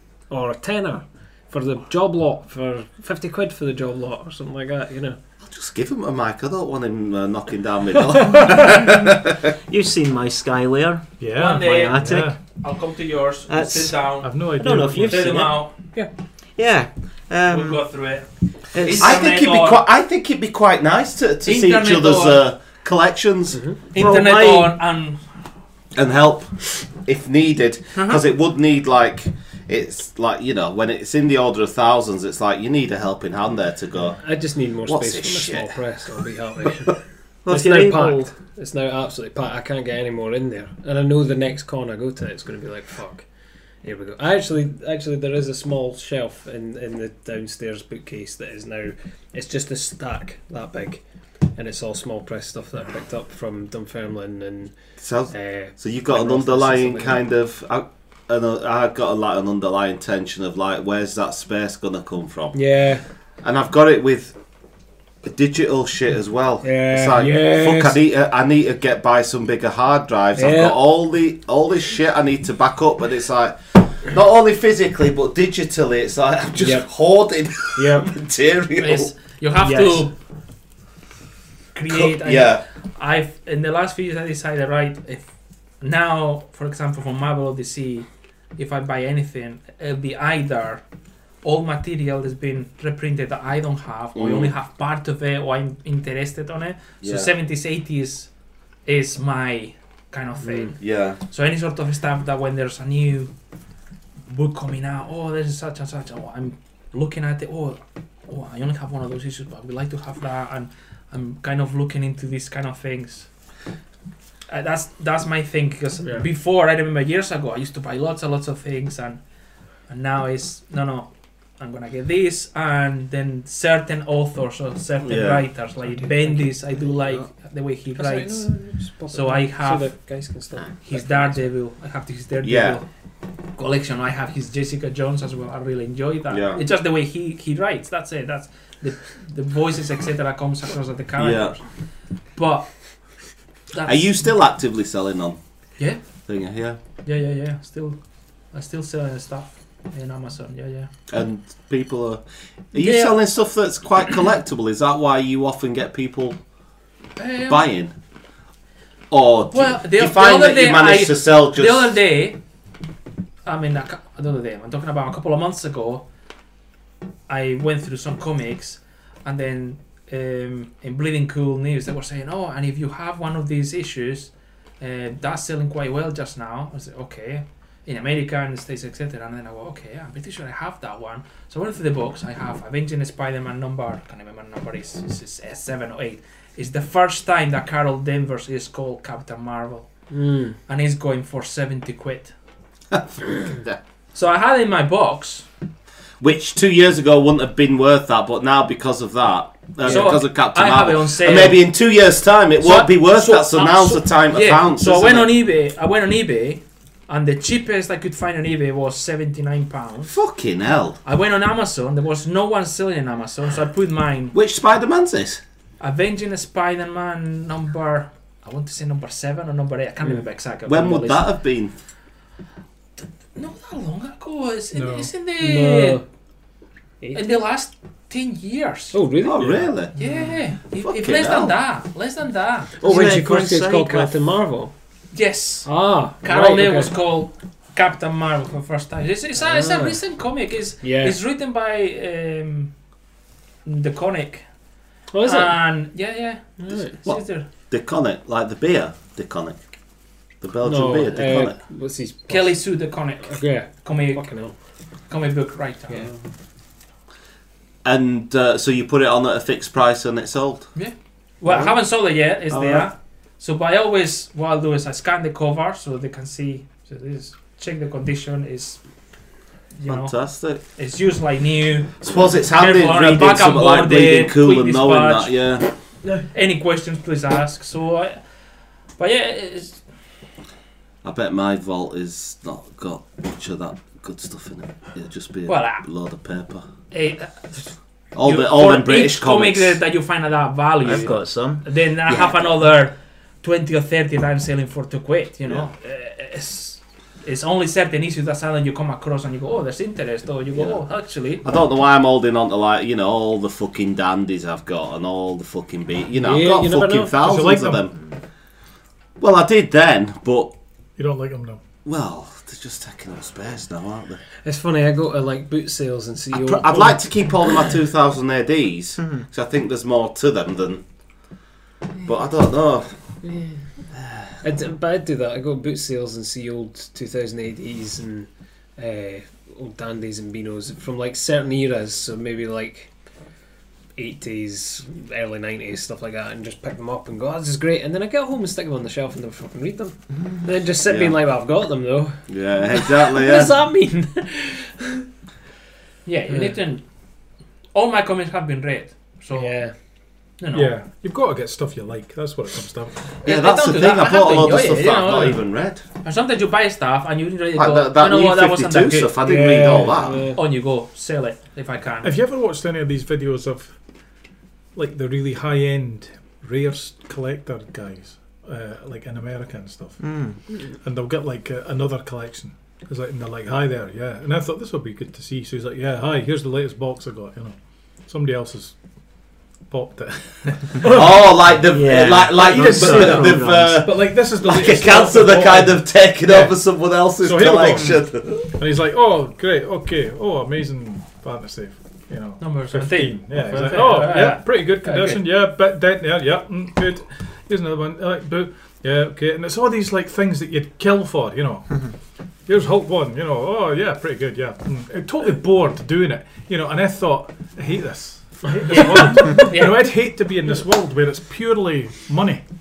or a tenner for the job lot for 50 quid for the job lot or something like that, you know. I'll just give him a mic. I don't want him uh, knocking down my door. You've seen my sky layer. Yeah. One day- my attic. Yeah. I'll come to yours. We'll That's- sit down. I've no idea. know what if you've it Fill is. seen them it. out. Yeah. we'll Um, go through it. it's, I think it'd be Internet quite. I think it'd be quite nice to, to see each Internet other's on. uh, collections Well, Internet my- on and and help if needed because it would need like it's like you know when it's in the order of thousands. It's like you need a helping hand there to go. I just need more What's space this for my shit? small press. I'll be happy. well, it's if you're now able, packed. It's now absolutely packed. I can't get any more in there, and I know the next con I go to, it's going to be like fuck. Here we go. Actually, actually, there is a small shelf in, in the downstairs bookcase that is now. It's just a stack that big, and it's all small press stuff that I picked up from Dunfermline and. So, Uh, so you've got an Like Ross underlying is something kind of. I, and I've got a, like an underlying tension of like, where's that space gonna come from? yeah, And I've got it with digital shit as well. Yeah, it's like yes. fuck. I need to, I need to get by some bigger hard drives. I've Yeah. got all the all this shit I need to back up, and it's like not only physically but digitally. It's like I'm just Yep. hoarding yeah. material. Yes, you have to create. I- yeah, I've in the last few years I decided right if now, for example, from Marvel or DC, if I buy anything, it'll be either all material that's been reprinted that I don't have, or I Mm. only have part of it, or I'm interested on it. Yeah. So seventies, eighties is my kind of Mm. thing. yeah. So any sort of stuff that when there's a new book coming out, oh, there's such and such, oh, I'm looking at it, oh, oh, I only have one of those issues, but I would like to have that, and I'm kind of looking into these kind of things. Uh, that's that's my thing because Yeah. before I remember years ago I used to buy lots and lots of things and and now it's no no I'm gonna get this and then certain authors or certain Yeah. writers like Bendis I do like the way he writes So I have- So the guys can still. his Daredevil. I have his Daredevil Yeah. collection. I have his Jessica Jones as well. I really enjoy that. Yeah. It's just the way he, he writes. That's it. That's the the voices etc. comes across at the characters. But that's, Are you still actively selling on? Yeah. Thing, yeah. Yeah, yeah, yeah. Still, I still selling stuff in Amazon. Yeah, yeah. And people are. Are you Yeah. selling stuff that's quite collectible? Is that why you often get people Um, buying? Or do, Well, you, the- do you the find other that you day manage I- to sell just. The other day, I mean, a cou- the other day, I'm talking about a couple of months ago, I went through some comics and then um, in Bleeding Cool News, they were saying, oh, and if you have one of these issues, uh, that's selling quite well just now. I said, okay. In America and the States, etc. And then I go, okay, I'm pretty sure I have that one. So I went through the books. I have Avenging Spider Man number, I can't remember number, is, is, is uh, 7 or 8. It's the first time that Carol Danvers is called Captain Marvel Mm. and he's going for 70 quid. Yeah. So I had it in my box. Which two years ago wouldn't have been worth that, but now because of that, uh, So because of Captain I have it Marvel, on sale. and maybe in two years' time it So won't I- be worth so that. So I'm now's so- the time to yeah. pounce. so I isn't went it? on e- eBay. I went on eBay, and the cheapest I could find on eBay was 79 pounds. Fucking hell! I went on Amazon. There was no one selling on Amazon, so I put mine. Which Spider Man's this? Avenging Spider-Man number. I want to say number seven or number eight. I can't remember exactly. When would that have been? Not that long ago. It's in, No. it's in the No. in the last ten years. Oh really? Oh, really? Yeah, if, if Fucking less hell. than that, less than that. Oh, when Isn't she it first gets coincide called with- Captain Marvel. Yes. Ah, Carol right, Day okay. was called Captain Marvel for the first time. It's, it's, a, it's a Ah. recent comic. It's, Yeah. it's written by um, the Conic. Oh, is it? And yeah, yeah. Right. It's What? either Deconic, like the beer, Deconic, the Belgian No, beer, uh, Deconic. what's his? Kelly Sue the Conic, Yeah. comic, Fucking hell. comic book writer. Yeah. and uh, so you put it on at a fixed price and it's sold. Well, I haven't sold it yet. It's Oh, there. right. So, but I always what I'll do is I scan the cover so they can see. So this check the condition is. You know, Fantastic. it's used like new. Suppose it's handy Careful, Arnie, reading back something up like board eh? reading with cool quick and knowing that. dispatch. Yeah, Any questions, please ask. So, I, but yeah, it's, I bet my vault is not got much of that good stuff in it. It'll just be a Well, I- load of paper. it All you- the all for them British each comic comics. that, that you find at that value. Oh, I've got some. Then I Yeah. have another twenty or thirty that I'm selling for to quit. You know, Uh, it's it's only certain issues that suddenly you come across and you go, oh, there's interest, or you go, Yeah. oh, actually, I don't know why I'm holding on to like you know all the fucking dandies I've got and all the fucking beat. You know Yeah, I've you never got fucking know. 'Cause you thousands like of them. them. Well, I did then, but You don't like them now. well, they're just taking up space now, aren't they? It's funny. I go to like boot sales and see. I old pr- I'd books. like to keep all of my 2000 ADs because Mm-hmm. I think there's more to them than. But I don't know. I d- but I do that. I go to boot sales and see old 2008s and uh, old dandies and beanos from like certain eras. So maybe like 80s, early 90s, stuff like that, and just pick them up and go, oh, this is great. And then I get home and stick them on the shelf and never fucking read them. And then just sit Yeah. being like, well, I've got them though. Yeah, exactly. What does Yeah. that mean? Yeah, you Yeah. need to. All my comments have been read, so yeah. you know. Yeah, you've got to get stuff you like. That's what it comes down. to. Yeah, I that's don't the do thing. that. I bought have to a lot of enjoy stuff it, that you I've know. not even read. And sometimes you buy stuff and you really Like go, Ah, that, E that you know what, that new wasn't that 52 good. stuff, I didn't read Yeah. all that. On you go, sell it if I can. Have you ever watched any of these videos of like the really high end rare s- collector guys, uh, like in America and stuff? Mm. And they'll get like uh, another collection. It's like, and they're like, "Hi there, yeah." And I thought this would be good to see. So he's like, "Yeah, hi. Here's the latest box I got. You know, somebody else has popped it." Oh, like the Yeah. like like You the, just see the- that. they've, uh, But like, this is the like a latest cancer box I that kind bought. of taken Yeah. over someone else's So here we go. collection. And he's like, "Oh, great. Okay. Oh, amazing fantasy. You know." Number 15. 17. Yeah, he's like, Fifteen. oh, Yeah. yeah, pretty good Yeah, condition. Yeah, bit dent there. Yeah, mm, good. Here's another one. Uh, boo. Yeah, okay. And it's all these like things that you'd kill for, you know. Here's Hulk one, you know. Oh yeah, pretty good. Yeah, mm. I'm totally bored doing it, you know. And I thought, I hate this. I hate this world. You know, I'd hate to be in this world where it's purely money.